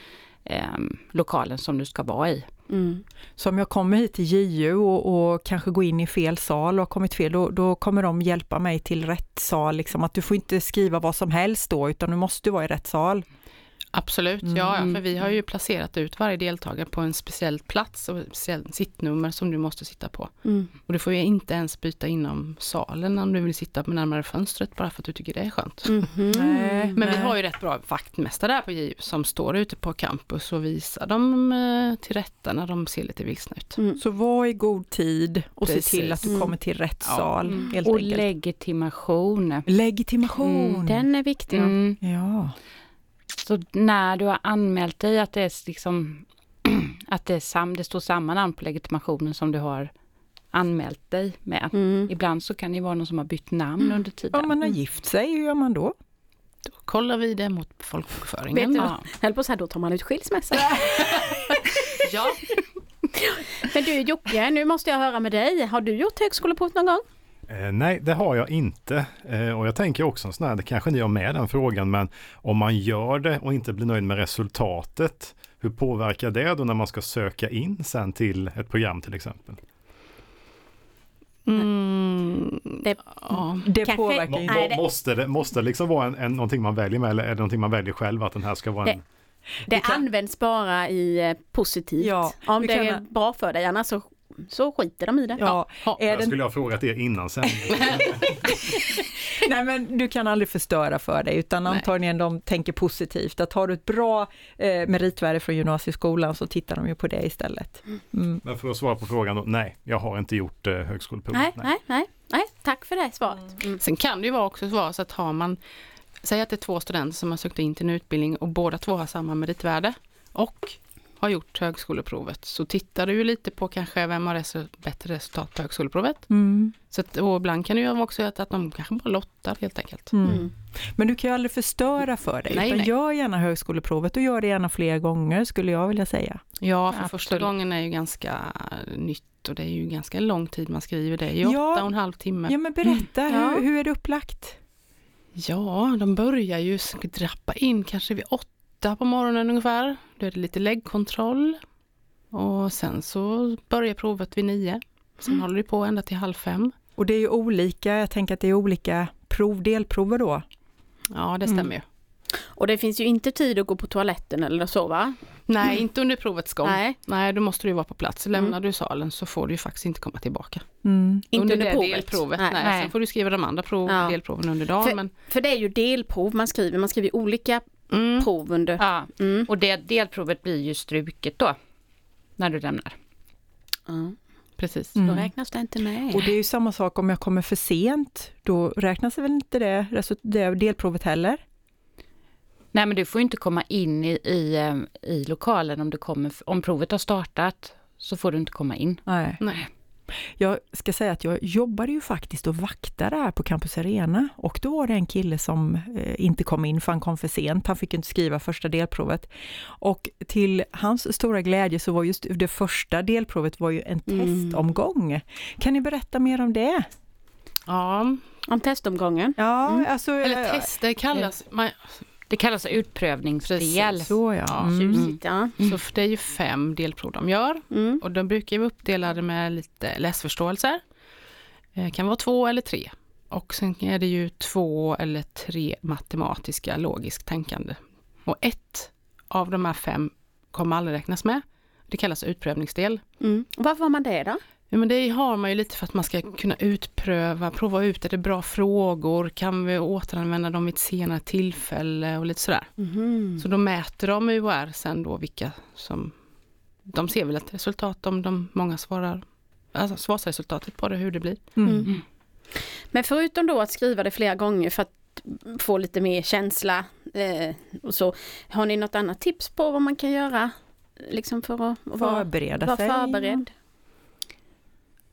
ehm, lokalen som du ska vara i. Så om jag kommer hit till JU och, och kanske går in i fel sal och har kommit fel, då, då kommer de hjälpa mig till rätt sal. Liksom. Att du får inte skriva vad som helst då, utan du måste vara i rätt sal. Absolut, Mm. ja, ja, för vi har ju placerat ut varje deltagare på en speciell plats och ett speciellt sittnummer som du måste sitta på. Mm. Och du får ju inte ens byta inom salen om du vill sitta närmare fönstret bara för att du tycker det är skönt. Mm. Nej, Men vi har ju rätt bra vaktmästare här på JU som står ute på campus och visar dem eh, till rätta när de ser lite vilsna ut. Så var i god tid och Precis. se Mm. till att du kommer till rätt sal. Helt Och enkelt. legitimation. Legitimation. Den är viktig. Mm. Ja. Så när du har anmält dig att det är liksom att det, är sam, det står samma namn på legitimationen som du har anmält dig med. Mm. Ibland så kan det ju vara någon som har bytt namn Mm. under tiden. Om man har gift sig, hur gör man då? Då kollar vi det mot Vet folkbokföringen. du Ja. vad? Höll på så här, då tar man ut skilsmässa. Ja, Men du Jocke, nu måste jag höra med dig. Har du gjort högskoleprovet någon gång? Eh, nej, det har jag inte. Eh, och jag tänker också en sån här, det kanske ni har med den frågan, men om man gör det och inte blir nöjd med resultatet, hur påverkar det då när man ska söka in sen till ett program till exempel? mm, Det- ja. Det Kanske- påverkar ju. Må, Nej, det- må, måste det måste liksom vara en, en, någonting man väljer med eller är det någonting man väljer själv att den här ska vara en... Det- Det används bara i eh, positivt. Ja, Om du det kan- är bra för dig, annars så, så skiter de i det. Ja, är Jag det, skulle ha frågat er innan sen. nej men du kan aldrig förstöra för dig utan antagligen de tänker positivt att har du ett bra eh, meritvärde från gymnasieskolan så tittar de ju på det istället. Mm. Men för att svara på frågan då, nej, jag har inte gjort eh, högskoleprovet. Nej, nej, nej, nej. Tack för det svaret. Mm. Sen kan det ju vara också vara så att har man, säg att det är två studenter som har sökt in till en utbildning och båda två har samma meritvärde och har gjort högskoleprovet, så tittar du ju lite på kanske vem har resu- bättre resultat på högskoleprovet. Mm. Så att, och ibland kan det ju vara också att, att de kanske bara lottar helt enkelt. Mm. Mm. Men du kan ju aldrig förstöra för dig, Nej, utan nej. gör gärna högskoleprovet och gör det gärna fler gånger skulle jag vilja säga. Ja, för första Absolut. gången är ju ganska nytt och det är ju ganska lång tid man skriver, det är ju Ja. åtta och en halv timme. Ja men berätta, Ja. hur, hur är det upplagt? Ja, de börjar ju drappa in kanske vid åtta på morgonen ungefär. Då är det lite läggkontroll. Och sen så börjar provet vid nio. Sen håller det på ända till halv fem. Och det är ju olika, jag tänker att det är olika prov, delprover då. Ja, det stämmer ju. Och det finns ju inte tid att gå på toaletten eller så va? Nej, inte under provets gång. Nej, Nej, då måste du ju vara på plats. Lämnar du salen så får du ju faktiskt inte komma tillbaka. Mm. inte under, det provet. delprovet, nej. Nej. Nej. Sen får du skriva de andra prov, Ja. delproven under dagen. Men, För det är ju delprov man skriver, man skriver olika mm. prov under... Ja, Mm. och det delprovet blir ju struket då. När du lämnar. Ja. Precis. Då Mm. räknas det inte med. Och det är ju samma sak om jag kommer för sent, då räknas det väl inte det, resu- det delprovet heller? Nej men du får ju inte komma in i, i, em, i lokalen om, du kommer, f- om provet har startat. Så får du inte komma in. Nej. Nej. Jag ska säga att jag jobbade ju faktiskt och vaktade här på Campus Arena och då var det en kille som eh, inte kom in för han kom för sent. Han fick ju inte skriva första delprovet. Och till hans stora glädje så var just det första delprovet var ju en testomgång. Kan ni berätta mer om det? Ja, Om testomgången. Ja, alltså... eller eh, tester kallas... Man, Det kallas utprövningsdel. Precis. Så ja. Mm. Tjusigt ja. Så för det är ju fem delprov de gör. Mm. Och de brukar ju vara uppdelade med lite läsförståelser. Eh, kan vara två eller tre. Och sen är det ju två eller tre matematiska logiskt tänkande. Och ett av de här fem kommer aldrig räknas med. Det kallas utprövningsdel. Mm. Och Varför har man det då? Ja, men det har man ju lite för att man ska kunna utpröva, prova ut, är det bra frågor, kan vi återanvända dem vid ett senare tillfälle och lite sådär. Mhm. Så då mäter de UR sen då vilka som... De ser väl ett resultat om de många svarar, alltså svarsresultatet på det, hur det blir. Mm. Mm. Men förutom då att skriva det flera gånger för att få lite mer känsla eh, och så. Har ni något annat tips på vad man kan göra? Liksom för att vara, Förbereda vara sig. förberedd?